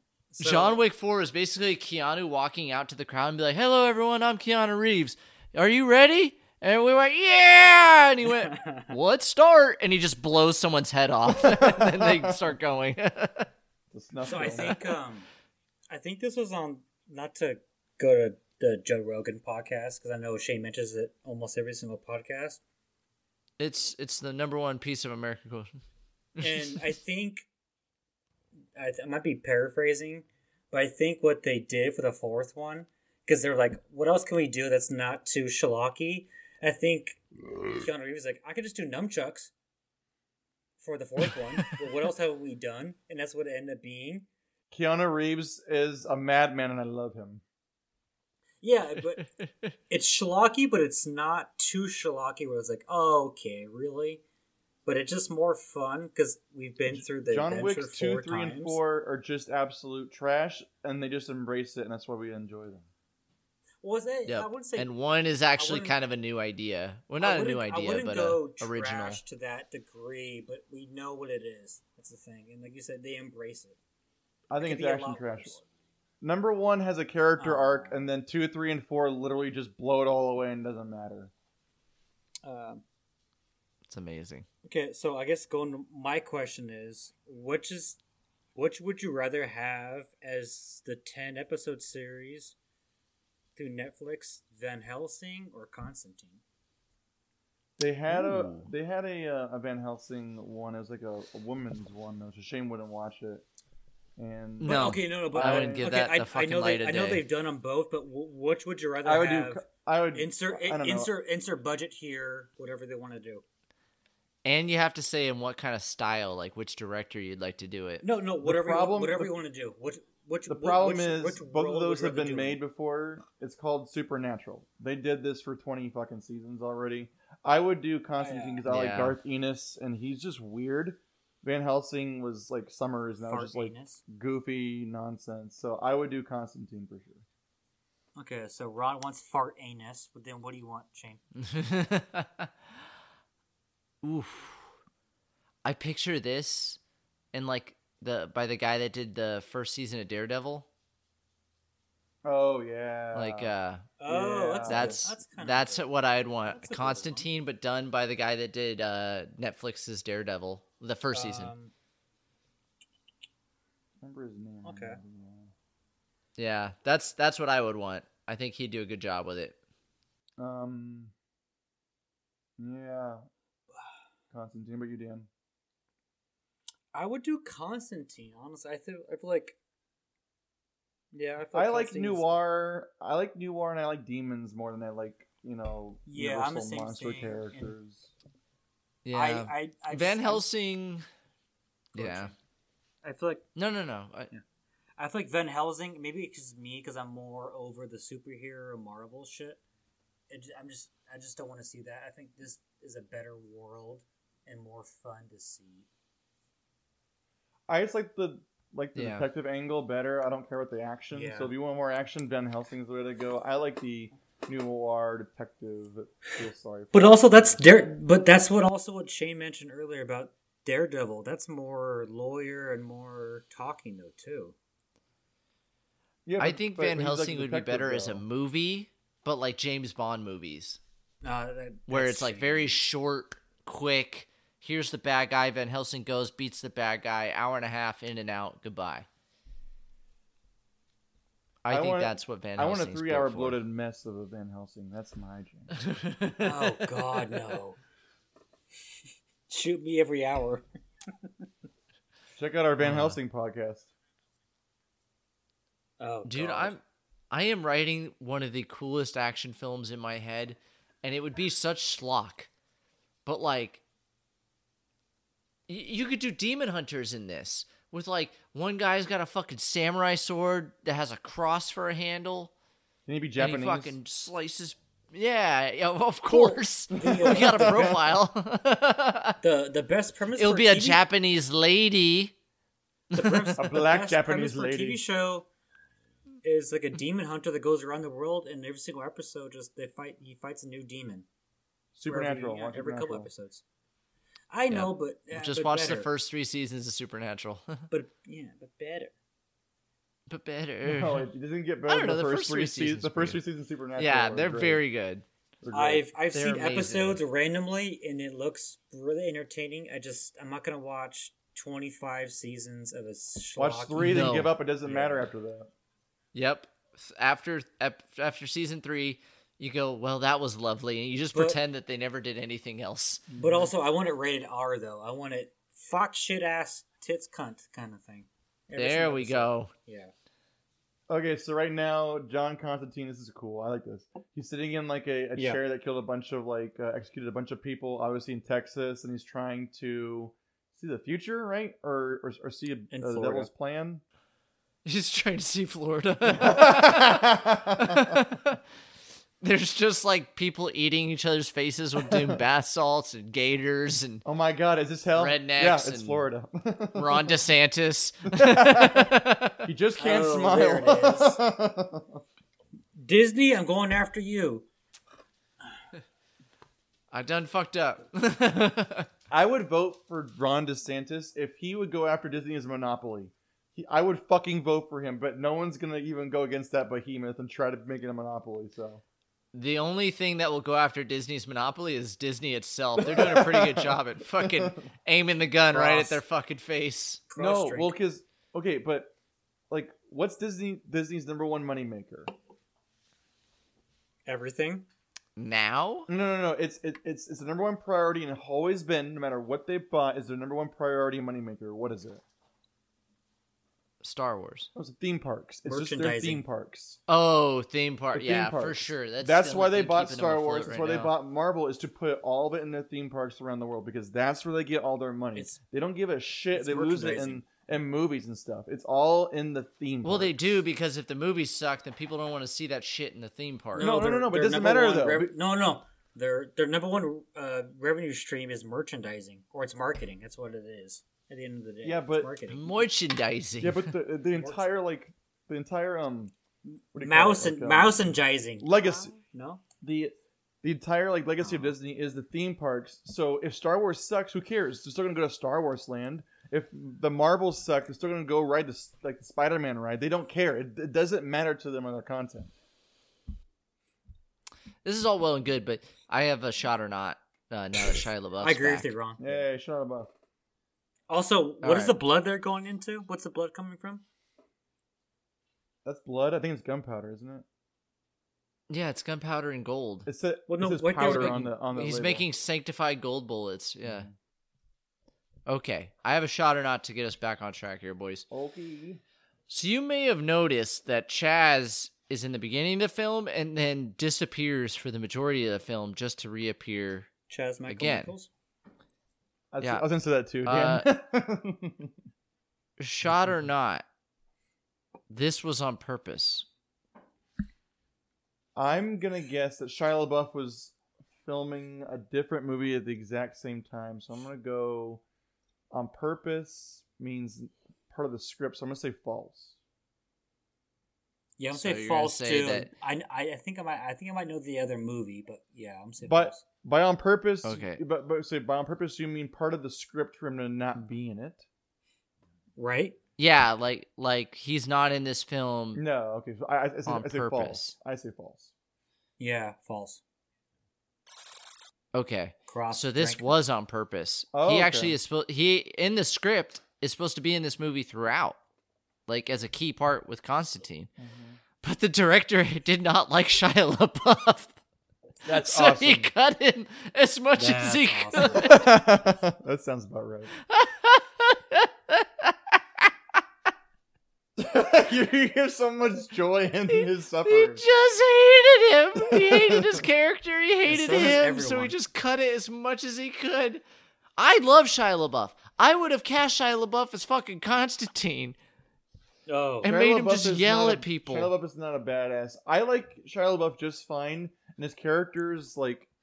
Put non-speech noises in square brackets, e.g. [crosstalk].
So- John Wick 4 is basically Keanu walking out to the crowd and be like, Hello, everyone, I'm Keanu Reeves. Are you ready? And we went, Yeah! And he went, [laughs] Let's start. And he just blows someone's head off. [laughs] and [laughs] then they start going. [laughs] The snuff So I film. think um, I think this was on not to go to the Joe Rogan podcast because I know Shane mentions it almost every single podcast, it's it's the number one piece of American culture. and I think I, th- I might be paraphrasing, but I think what they did for the fourth one because they're like, what else can we do that's not too shellacky? I think Keanu Reeves was like, I could just do nunchucks for the fourth one. well, what else have we done? And that's what it ended up being. Keanu Reeves is a madman, and I love him. Yeah, but [laughs] it's schlocky, but it's not too schlocky where it's like, oh, okay, really? But it's just more fun because we've been through the John adventure Wick's two, four three, times. and four are just absolute trash, and they just embrace it, and that's why we enjoy them. Was it? Yep. I wouldn't say and one is actually wouldn't- kind of a new idea. Well, not I a new wouldn't- I idea, wouldn't but go a original. trash to that degree. But we know what it is. That's the thing. And like you said, they embrace it. I It think could it's be a action lot trash. worse. Number one has a character Oh. arc, and then two, three, and four literally just blow it all away and doesn't matter. Um, It's amazing. okay, so I guess going. To, my question is, which is, which would you rather have as the ten episode series through Netflix, Van Helsing or Constantine? They had Ooh. a they had a, uh, a Van Helsing one. It was like a, a woman's one. though, so Shane wouldn't watch it. And No. okay, no, no, but I wouldn't give okay, that I, the fucking I know light they, of I know day. they've done them both, but w- which would you rather I would have? do. I would insert I don't know. insert insert budget here, whatever they want to do. And you have to say in what kind of style, like which director you'd like to do it. No, no, whatever problem- you, whatever the- you want to do. Which which The wh- problem which- is which both role of those would you have rather been do? made before. It's called Supernatural. They did this for twenty fucking seasons already. I would do Constantine because I like Yeah. Garth Ennis, and he's just weird. Van Helsing was like Summers, and I Fart was just like anus. goofy nonsense. So I would do Constantine for sure. Okay, so Rod wants fart anus, but then what do you want, Shane? [laughs] Oof. I picture this and like the by the guy that did the first season of Daredevil. Oh yeah, like uh Oh, Yeah. that's that's that's that's, kinda good. what I'd That's a want. good one. Constantine but done by the guy that did uh Netflix's Daredevil, the first season. Um, remember his name? Okay. Yeah, that's that's what I would want. I think he'd do a good job with it. Um. Yeah. [sighs] Constantine, but you, Dan. I would do Constantine. Honestly, I feel I feel like yeah, I, feel I like Constantine's- noir. I like noir, and I like demons more than I like you know Yeah, universal I'm the same monster thing, characters. Yeah. I, I, I Van just- Helsing Go ahead, Yeah. Shane. I feel like No, no, no. I, I feel like Van Helsing. Maybe it's just me because I'm more over the superhero Marvel shit. It, ju- I'm just I just don't want to see that. I think this is a better world and more fun to see. I just like the like the Yeah. detective angle better. I don't care about the action. Yeah. So if you want more action, Van Helsing's the way to go. I like the noir detective. that Feel sorry. But also that's Dare. But that's what also what Shane mentioned earlier about Daredevil. That's more lawyer and more talking though too. yeah, I but- think but Van he's like Helsing would be detective, better as a though. movie, but like James Bond movies, Uh, that- where that's it's like Shane. very short, quick. Here's the bad guy. Van Helsing goes, beats the bad guy, hour and a half, in and out, goodbye. I, I think want- that's what Van I want Helsing's a three-hour built for. [laughs] bloated mess of a Van Helsing. That's my jam. [laughs] Oh God, no! [laughs] Shoot me every hour. Check out our Van Uh. Helsing podcast. Oh, Dude, God. I'm I am writing one of the coolest action films in my head, and it would be such schlock. But like y- you could do demon hunters in this with like one guy's got a fucking samurai sword that has a cross for a handle Can he be Japanese? and he fucking slices yeah, yeah, of course. [laughs] we got a [laughs] profile. the the best premise. It'll for be a TV Japanese lady. [laughs] the [laughs] premise, A the black best Japanese premise for a lady. TV show is like a demon hunter that goes around the world, and every single episode, just they fight. He fights a new demon. wherever he- Supernatural. yeah, watch every couple Supernatural. episodes. I know, but yeah, Just but watch better. the first 3 seasons of Supernatural. [laughs] But yeah, but better. but better. No, [laughs] it doesn't get better. I don't know, The, first three seasons seasons. The were first three good. seasons of Supernatural. yeah, are they're great. very good. They're great. I've I've They're seen amazing. episodes randomly, and it looks really entertaining. I just I'm not gonna watch 25 seasons of a schlock. watch three, then No. give up. It doesn't Yeah. matter after that. Yep. After ep- after season 3, you go, "Well, that was lovely." And you just But- pretend that they never did anything else. But also, I want it rated R though. I want it fox shit ass tits cunt kind of thing. Every there single we episode. go. [laughs] Yeah. Okay, so right now, John Constantine, this is cool. I like this. He's sitting in like a, a Yeah. chair that killed a bunch of like uh, executed a bunch of people, obviously in Texas, and he's trying to see the future, right? Or or, or see a, In the Florida. devil's [laughs] plan. Just trying to see Florida. [laughs] [laughs] There's just like people eating each other's faces with doom bath salts and gators and oh my God, is this hell? Rednecks yeah, it's and- Florida. [laughs] Ron DeSantis. [laughs] he just can't Oh, there [laughs] smile. Disney, I'm going after you. I done fucked up. [laughs] I would vote for Ron DeSantis if he would go after Disney as a monopoly. He, I would fucking vote for him, but no one's gonna even go against that behemoth and try to make it a monopoly. So the only thing that will go after Disney's monopoly is Disney itself. They're doing a [laughs] pretty good job at fucking aiming the gun right at Cross. their fucking face. no, Cross-drink. well, because okay, but like, what's Disney Disney's number one moneymaker? everything. Now? No, no, no. It's it, it's it's the number one priority and always been, no matter what they bought, is their number one priority moneymaker. What is it? Star Wars. It's theme parks. It's just their Merchandising. theme parks. Oh, theme park. The theme yeah, for parks. sure. That's, the that's only why they thing bought keeping them Star afloat Wars. That's right why they now. bought Marvel is to put all of it in their theme parks around the world because that's where they get all their money. It's- they don't give a shit. it's They lose it in, merchandising. in movies and stuff. It's all in the theme. Well, they parks. do because if the movies suck, then people don't want to see that shit in the theme park. No, no, their- no, but it their doesn't number matter, one though. rev- no, no, their their number one uh, revenue stream is merchandising or it's marketing. That's what it is. At the end of the day, Yeah, it's but- marketing. Merchandising. Yeah, but the, the entire like the entire um what do you call mouse it? and Like, um, mouse and jizing. legacy No, the the entire like legacy Oh. of Disney is the theme parks. So if Star Wars sucks, who cares? They're still gonna go to Star Wars Land. If the Marvels suck, they're still gonna go ride the s- like the Spider Man ride. They don't care. It, it doesn't matter to them on their content. This is all well and good, but I have a shot or not uh, now that [coughs] Shia LaBeouf's I agree back. with you, wrong. Hey, shut up. Also, what is right. the blood they're going into? What's the blood coming from? That's blood. I think it's gunpowder, isn't it? Yeah, it's gunpowder and gold. It's a, well, Well, no, it says what they were powder making- on the on the. He's label. Mm-hmm. making sanctified gold bullets. Yeah. Okay, I have a shot or not to get us back on track here, boys. Okay. So you may have noticed that Chaz is in the beginning of the film and then disappears for the majority of the film just to reappear. Chaz Michael Again. Nichols. That's, Yeah. I was gonna say that too. Uh, [laughs] damn. Shot Mm-hmm. or not, this was on purpose. I'm gonna guess that Shia LaBeouf was filming a different movie at the exact same time, so I'm gonna go on purpose means part of the script, so I'm gonna say false. Yeah, I'm So saying you're gonna false say too. that- I, I I think I might I think I might know the other movie, but yeah, I'm saying But- false. By on purpose, Okay. But, but say by on purpose, you mean part of the script for him to not be in it? Right? Yeah, like like he's not in this film. No. Okay. So I, I, I say, Mm. On I say false. purpose. I say false. Yeah, false. Okay. Cross. So this drink. was on purpose. Oh, he okay. actually is supposed he in the script is supposed to be in this movie throughout, like as a key part with Constantine. [laughs] But the director [laughs] did not like Shia LaBeouf, [laughs] That's so he cut him as much as That's he [laughs] awesome. could. that sounds about right. [laughs] you have so much joy in his He suffering. just hated him. He hated his character. He hated so does him. So he everyone. just cut it as much as he could. I love Shia LaBeouf. I would have cast Shia LaBeouf as fucking Constantine. Oh, And- Shia made him LaBeouf just is yell not a- at people. Shia LaBeouf is not a badass. I like Shia LaBeouf just fine, and his character is like